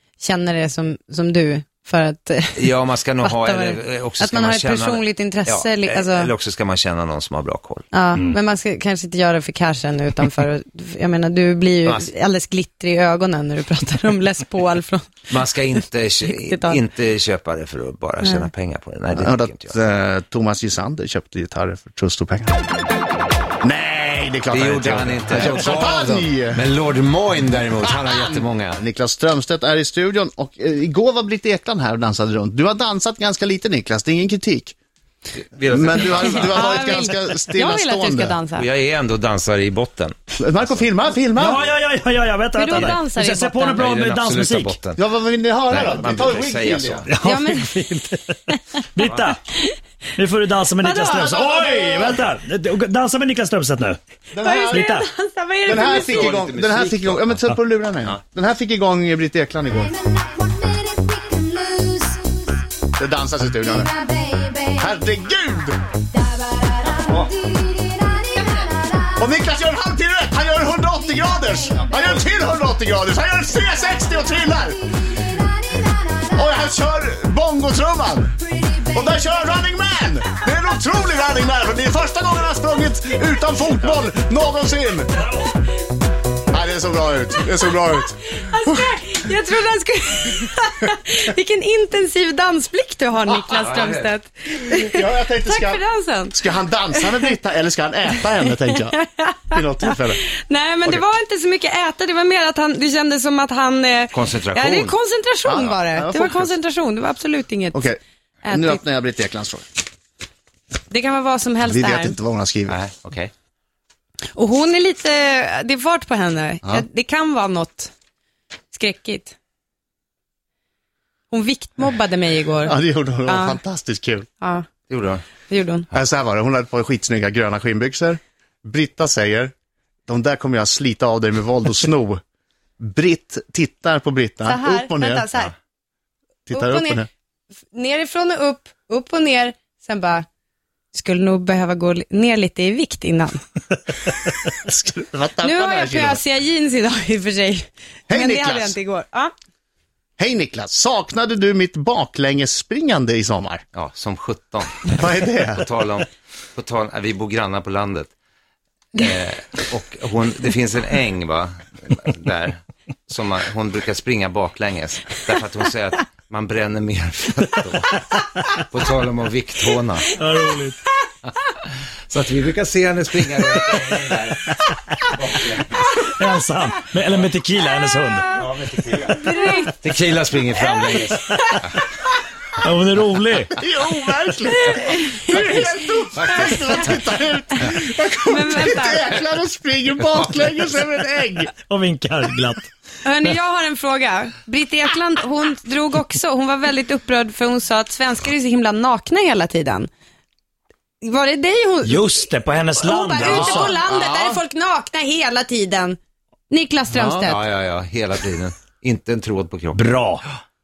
känner det som, som du, för att eh, Ja, man ska nog ha, Fattar vad eller, det- eh, också att ska man har ett känna, personligt intresse, li- eh, alltså. Eller också ska man känna någon som har bra koll. Ja, Mm. men man ska kanske inte göra det för cashen utan för, jag menar du blir ju Alltså- alldeles glittrig i ögonen när du pratar om Les Paul från, Man ska inte, kö- tal. inte köpa det för att bara tjäna pengar på det. Nej, det Jag hörde tycker inte att jag. eh, Thomas Gisander köpte gitarrer för trust och pengar. Nej, det är klart Det gjorde gör. han inte. Alltså, Han köpte champagne! Men Lord Moyne däremot, han har jättemånga. Niklas Strömstedt är i studion och eh, igår var Britt Ekland här och dansade runt. Du har dansat ganska lite Niklas, det är ingen kritik. Men du har, du har Ja, jag varit vill- ganska jag vill att du ska stillastående. dansa. Och jag är ändå dansare i botten. Marco, filma, filma! Ja, ja, ja, ja, ja, ja, vänta, Hur då vänta. dansar i Sätt- Sätt på botten? Jag något bra är den med absoluta dansmusik. botten. Ja, vad vill ni höra Nej, då? man Vi tar behöver Wig säga Wig så. igen. Ja, men- Britta, nu får du dansa med Niklas Vadå? Strömstedt. Oj, vänta! Dansa med Niklas Strömstedt nu. Den här, Britta. Dansa, vad är det den för här musik? fick igång, den här fick igång, ja men sätt på lurarna igen. Den här fick igång Britt Ekland igår. Det dansas i studion. nu. Herregud! Och Niklas gör en halvtid rätt! Han gör en 180 graders! Han gör en till 180 graders! Han gör en 360 och trillar! Och han kör bongotrumman! Och där kör han Running Man! Det är en otrolig Karin Närmlund. Det är första gången han har sprungit utan fotboll någonsin. Nej, det såg bra ut. Det såg bra ut. Alltså, jag trodde han skulle... Vilken intensiv dansblick du har Niklas Strömstedt. Ja, jag tänkte, Tack ska, för dansen. ska han dansa med Britta eller ska han äta henne, tänkte jag. Vid något tillfälle. Nej, men det var inte så mycket äta, det var mer att han, det kändes som att han... eh, Koncentration. Ja, det är koncentration Ah, Ja, var ja, det. det var Det var fokus. koncentration, det var absolut inget. Okej, nu Ätit. öppnar jag Britt Eklands fråga. Det kan vara vad som helst Vi där. vet inte vad hon har skrivit. Nej, okej. Och hon är lite, det är fart på henne. Ja. Det kan vara något skräckigt. Hon viktmobbade mig igår. Ja, det gjorde hon. Det var Ja. fantastiskt kul. Ja, Det gjorde hon. det gjorde hon. Ja. Så här var det, hon hade på skitsnygga gröna skinnbyxor. Britta säger, de där kommer jag slita av dig med våld och sno. Britt tittar på Britta, Så här, upp och ner. vänta, så här. Tittar upp och ner. Nerifrån och upp, upp och ner. Sen bara, skulle nog behöva gå li- ner lite i vikt innan. Ska du- vad tappar Nu har den här jag kilon? pjösiga jeans idag i och för sig. Hej, Men det hade jag Niklas. inte igår. Ja. Hej Niklas, saknade du mitt baklängesspringande i sommar? Ja, som 17. Vad är På det? tal om, på tal, äh, vi bor grannar på landet. Eh, och hon, det finns en äng va, där, som man, hon brukar springa baklänges. Därför att hon säger att man bränner mer fett då. På tal om att vikthåna. Ja, roligt. Så att vi brukar se henne springa runt i ängen där. Ensam. Med, eller med tequila, hennes hund. Tequila springer framlänges. Ja, hon är rolig. Det är overkligt! Det är helt uppfäst när man tittar ut. Jag kommer Men till vänta. ett äcklar och springer baklänges över en ägg. Och vinkar glatt. Hörni, jag har en fråga. Britt Ekland, hon drog också, hon var väldigt upprörd för hon sa att svenskar är så himla nakna hela tiden. Var det dig hon... Just det, på hennes hon land. bara, ute på landet, där är folk nakna hela tiden. Niklas Strömstedt. Ja, ja, ja, hela tiden. Inte en tråd på kroppen. Bra.